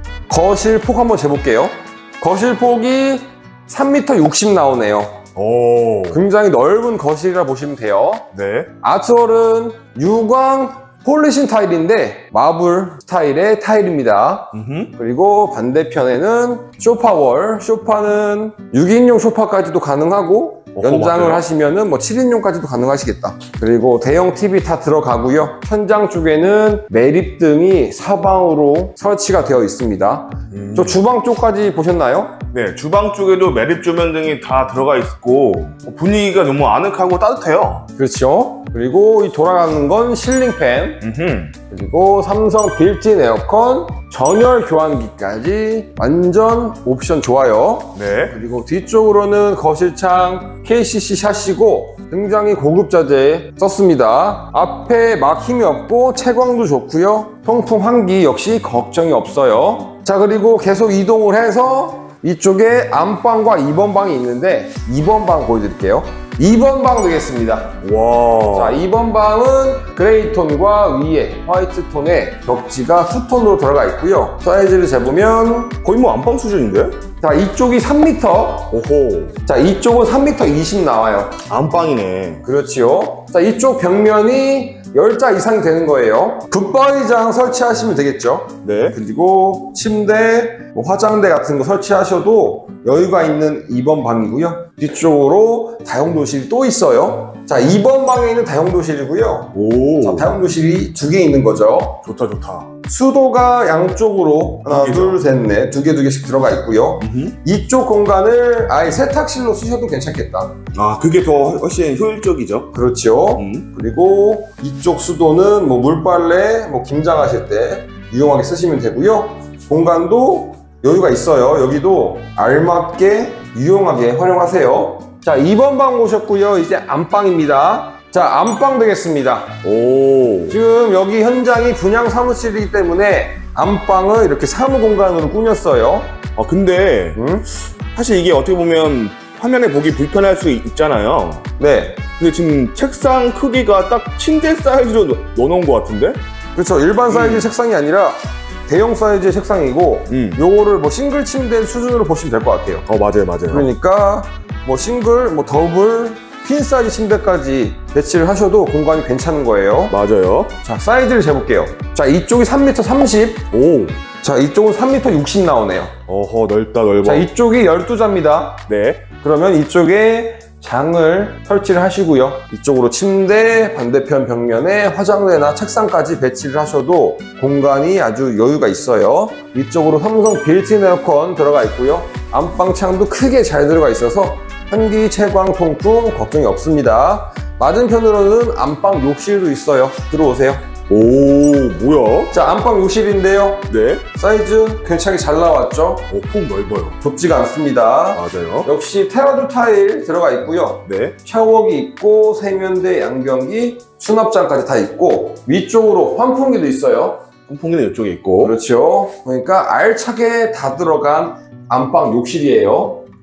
거실 폭 한번 재볼게요. 거실 폭이 3m 60 나오네요. 오. 굉장히 넓은 거실이라 보시면 돼요. 네. 아트월은 유광 폴리신 타일인데 마블 스타일의 타일입니다. 음흠. 그리고 반대편에는 쇼파월, 쇼파는 6인용 쇼파까지도 가능하고 어허, 연장을 맞아요. 하시면은 뭐 7인용까지도 가능하시겠다. 그리고 대형 TV 다 들어가고요. 천장 쪽에는 매립등이 사방으로 설치가 되어 있습니다. 음. 저 주방 쪽까지 보셨나요? 네, 주방 쪽에도 매립 조명 등이 다 들어가 있고 분위기가 너무 아늑하고 따뜻해요. 그렇죠. 그리고 이 돌아가는 건 실링팬, 음흠. 그리고 삼성 빌트인 에어컨, 전열 교환기까지 완전 옵션 좋아요. 네. 그리고 뒤쪽으로는 거실창 KCC 샷이고 굉장히 고급 자재 썼습니다. 앞에 막 힘이 없고 채광도 좋고요. 통풍 환기 역시 걱정이 없어요. 자 그리고 계속 이동을 해서 이쪽에 안방과 2번 방이 있는데 2번 방 보여드릴게요. 2번 방 되겠습니다. 와. 자, 2번 방은 그레이 톤과 위에 화이트 톤의 벽지가 투톤으로 들어가 있고요. 사이즈를 재보면 거의 뭐 안방 수준인데? 자, 이쪽이 3m, 오호. 자, 이쪽은 3m 20 나와요. 안방이네. 그렇지요. 자, 이쪽 벽면이 10자 이상이 되는 거예요. 붙박이장 설치하시면 되겠죠. 네. 그리고 침대, 뭐 화장대 같은 거 설치하셔도 여유가 있는 2번 방이고요. 뒤쪽으로 다용도실이 또 있어요. 자, 2번 방에 있는 다용도실이고요. 오. 자, 다용도실이 두 개 있는 거죠. 좋다, 좋다. 수도가 양쪽으로 하나, 두 개죠. 둘, 셋, 넷, 두 개, 두 개씩 들어가 있고요. 음흠. 이쪽 공간을 아예 세탁실로 쓰셔도 괜찮겠다. 아, 그게 더 훨씬 효율적이죠. 그렇죠. 음. 그리고 이쪽 수도는 뭐 물빨래, 뭐 김장하실 때 유용하게 쓰시면 되고요. 공간도 여유가 있어요. 여기도 알맞게 유용하게 활용하세요. 자, 2번 방 오셨고요. 이제 안방입니다. 자, 안방 되겠습니다. 오. 지금 여기 현장이 분양 사무실이기 때문에 안방을 이렇게 사무 공간으로 꾸몄어요. 아, 근데 음? 사실 이게 어떻게 보면 화면에 보기 불편할 수 있잖아요. 네. 근데 지금 책상 크기가 딱 침대 사이즈로 넣- 넣어놓은 것 같은데? 그렇죠. 일반 사이즈 책상이 아니라 대형 사이즈의 책상이고 음. 요거를 뭐 싱글 침대 수준으로 보시면 될 것 같아요. 어, 맞아요, 맞아요. 그러니까 뭐 싱글, 뭐 더블, 퀸 사이즈 침대까지 배치를 하셔도 공간이 괜찮은 거예요. 맞아요. 자, 사이즈를 재볼게요. 자, 이쪽이 3m 30, 오. 자, 이쪽은 3m 60 나오네요. 어허, 넓다, 넓어. 자, 이쪽이 12자입니다. 네. 그러면 이쪽에 장을 설치를 하시고요. 이쪽으로 침대, 반대편 벽면에 화장대나 책상까지 배치를 하셔도 공간이 아주 여유가 있어요. 위쪽으로 삼성 빌트인 에어컨 들어가 있고요. 안방 창도 크게 잘 들어가 있어서 환기, 채광, 통풍 걱정이 없습니다. 맞은편으로는 안방 욕실도 있어요. 들어오세요. 오, 뭐야? 자, 안방 욕실인데요. 네. 사이즈 괜찮게 잘 나왔죠? 오, 폭 넓어요. 좁지가 않습니다. 맞아요. 역시 테라조 타일 들어가 있고요. 네. 샤워기 있고 세면대, 양변기, 수납장까지 다 있고 위쪽으로 환풍기도 있어요. 선풍기는 이쪽에 있고. 그렇죠. 그러니까 알차게 다 들어간 안방 욕실이에요.